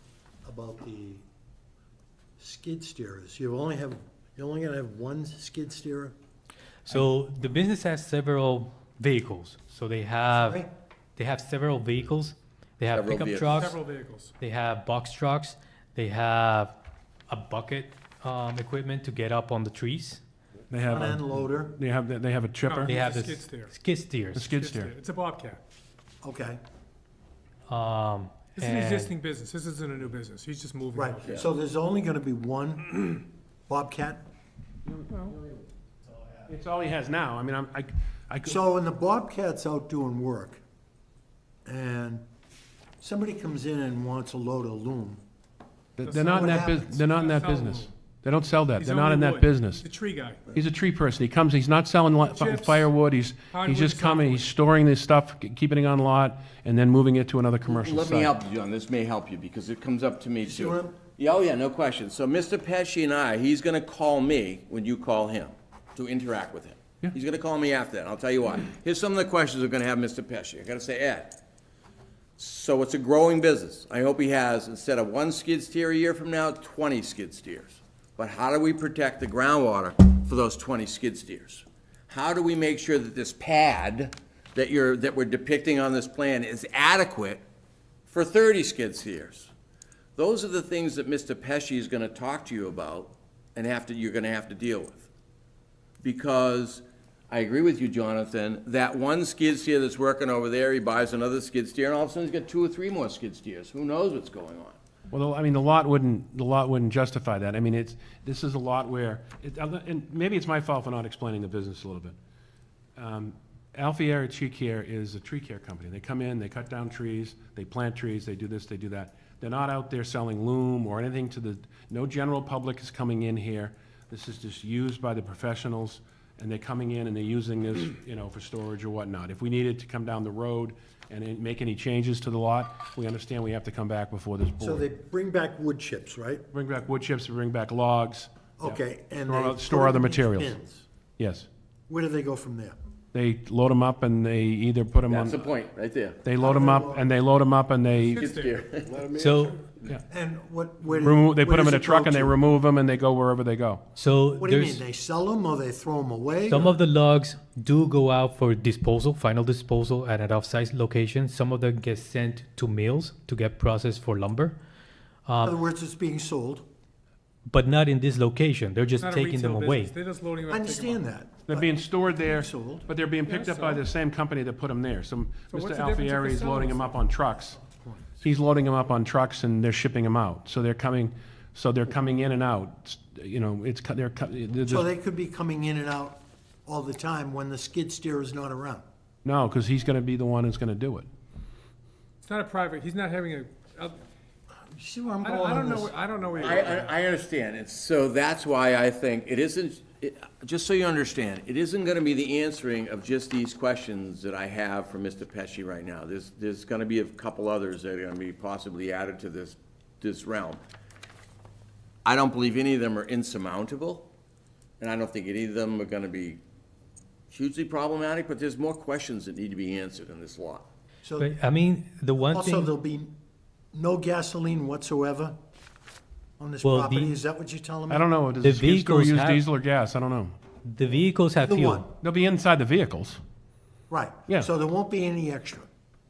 about the skid steers. You only have, you're only gonna have one skid steer? So the business has several vehicles. So they Sorry? have, they have several vehicles. They have Several pickup vehicles. trucks, Several vehicles. they have box trucks, they have a bucket, um, equipment to get up on the trees. They have, One end a- loader, they have, the- they have a No, chipper, They it's a have skid this steer. skid a steers. skid steer. It's a Bobcat. okay, Um, It's an and existing business. This isn't a new business. He's just moving. right. it. So there's only gonna be one Bobcat? It's all he has now. I mean, I'm, I, I could, So when the Bobcat's out doing work, and somebody comes in and wants a load of loom, they're not in What that bus, happens? they're not in That's that how it business. moves. They don't sell that. He's They're not only in that wood. business. The tree guy. He's a tree person. He comes, he's not selling li- fi- Chips, firewood. He's, hardwood, he's just coming, he's storing this stuff, k- keeping it on lot, and then moving it to another commercial Let me site. help you, John, this may help you, because it comes up to me see what too. I'm- Yeah, oh yeah, no question. So Mr. Pesci and I, he's gonna call me when you call him, to interact with him. He's gonna call me after that, and I'll tell you why. Here's some of the questions we're gonna have Mr. Pesci. I gotta say, Ed, so it's a growing business. I hope he has, instead of one skid steer a year from now, twenty skid steers. But how do we protect the groundwater for those twenty skid steers? How do we make sure that this pad that you're, that we're depicting on this plan is adequate for thirty skid steers? Those are the things that Mr. Pesci is gonna talk to you about and have to, you're gonna have to deal with because I agree with you, Jonathan, that one skid steer that's working over there, he buys another skid steer, and all of a sudden he's got two or three more skid steers. Who knows what's going on? Well, I mean, the lot wouldn't, the lot wouldn't justify that. I mean, it's, this is a lot where, it- uh, and maybe it's my fault for not explaining the business a little bit. Um, Alfieri Tree Care is a tree care company. They come in, they cut down trees, they plant trees, they do this, they do that. They're not out there selling loom or anything to the, no general public is coming in here. This is just used by the professionals, and they're coming in and they're using this, you know, for storage or whatnot. If we needed to come down the road and then make any changes to the lot, we understand we have to come back before this board. so they bring back wood chips, right? Bring back wood chips, we bring back logs. Okay, and Store they. oth- store other put 'em in these materials. bins. Yes. Where do they go from there? They load them up and they either put them That's the on, point, right there. they load them up and they load them up and they Skid steer. so, And what, where? do- remove, they where put them does in a it go truck and they to? remove them and they go wherever they go. so What do you mean, there's, they sell them or they throw them away? some of the logs do go out for disposal, final disposal at an off-site location. Some of them get sent to mills to get processed for lumber. In other words, it's being sold. but not in this location. They're just Not a taking them retail away. business. They're just loading them I up. and taking them understand out. that. They're being stored there, sold. but they're being picked up by the same company that put them there. Some, So what's Mr. the difference if Alfieri they is sell loading those? them up on trucks. He's loading them up on trucks and they're shipping them out. So they're coming, so they're coming in and out, you know, it's, co- they're, co- they're So just, they could be coming in and out all the time when the skid steer is not around. no, because he's gonna be the one who's gonna do it. It's not a private, he's not having a, I You see where I'm don't, I going don't with know, this? I don't know where I, you're going. I, I understand, and so that's why I think it isn't, it- just so you understand, it isn't gonna be the answering of just these questions that I have for Mr. Pesci right now. There's, there's gonna be a couple others that are gonna be possibly added to this, this realm. I don't believe any of them are insurmountable, and I don't think any of them are gonna be hugely problematic, but there's more questions that need to be answered in this law. So But, I mean, the one also thing, there'll be no gasoline whatsoever on this Well, property? the- Is that what you're telling me? I don't know, does The the skid steer vehicles use have- diesel or gas? I don't know. the vehicles have The one, fuel. They'll be inside the vehicles. right. Yeah. So there won't be any extra